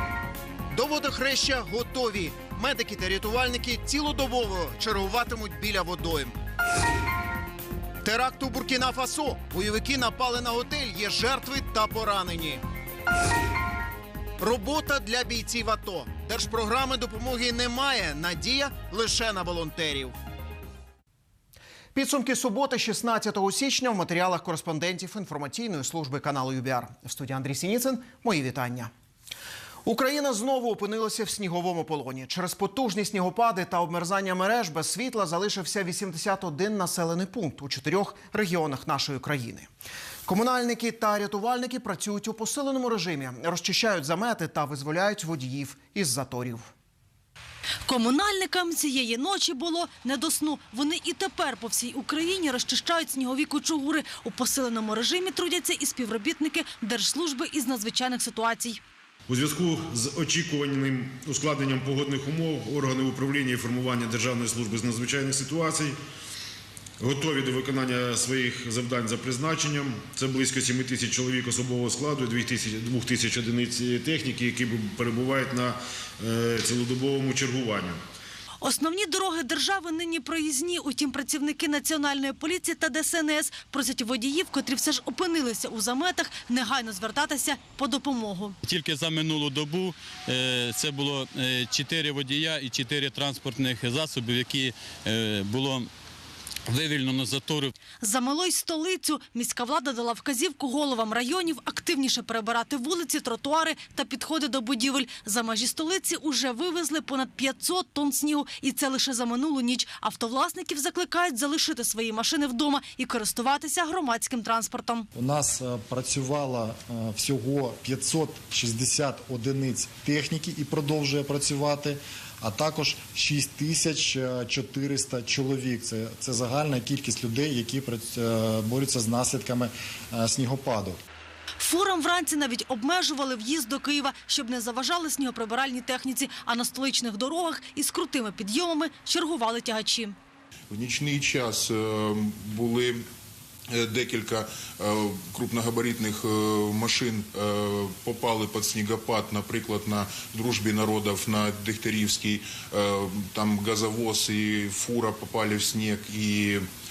До водохреща готові. Медики та рятувальники цілодобово чергуватимуть біля водойм. Теракт у Буркіна Фасо. Бойовики напали на готель. Є жертви та поранені. Робота для бійців АТО. Держпрограми допомоги немає. Надія лише на волонтерів. Підсумки суботи, 16 січня, в матеріалах кореспондентів інформаційної служби каналу ЮБІАР. В студії Андрій Сініцин. Мої вітання. Україна знову опинилася в сніговому полоні. Через потужні снігопади та обмерзання мереж без світла залишився 81 населений пункт у чотирьох регіонах нашої країни. Комунальники та рятувальники працюють у посиленому режимі, розчищають замети та визволяють водіїв із заторів. Комунальникам цієї ночі було не до сну. Вони і тепер по всій Україні розчищають снігові кучугури. У посиленому режимі трудяться і співробітники Держслужби із надзвичайних ситуацій. У зв'язку з очікуваним ускладненням погодних умов органи управління і формування Державної служби з надзвичайних ситуацій готові до виконання своїх завдань за призначенням. Це близько 7 тисяч чоловік особового складу, 2 тисяч, 2 тисяч одиниць техніки, які перебувають на е, цілодобовому чергуванні. Основні дороги держави нині проїзні. Утім, працівники національної поліції та ДСНС просять водіїв, котрі все ж опинилися у заметах, негайно звертатися по допомогу. Тільки за минулу добу е, це було 4 водія і 4 транспортних засобів, які е, було вивільнено з затору. За малой столицю міська влада дала вказівку головам районів активніше перебирати вулиці, тротуари та підходи до будівель. За межі столиці уже вивезли понад 500 тонн снігу, і це лише за минулу ніч. Автовласників закликають залишити свої машини вдома і користуватися громадським транспортом. У нас е, працювало е, всього 560 одиниць техніки і продовжує працювати, а також 6400 чоловік. Це, це загальна кількість людей, які е, борються з наслідками е, снігопаду. Фурам вранці навіть обмежували в'їзд до Києва, щоб не заважали снігоприбиральній техніці. А на столичних дорогах із крутими підйомами чергували тягачі. В нічний час е, були декілька е, крупногабаритних е, машин е, попали під снігопад, наприклад, на дружбі народів на Дегтярівській. Е, Там газовоз і фура попали в сніг, і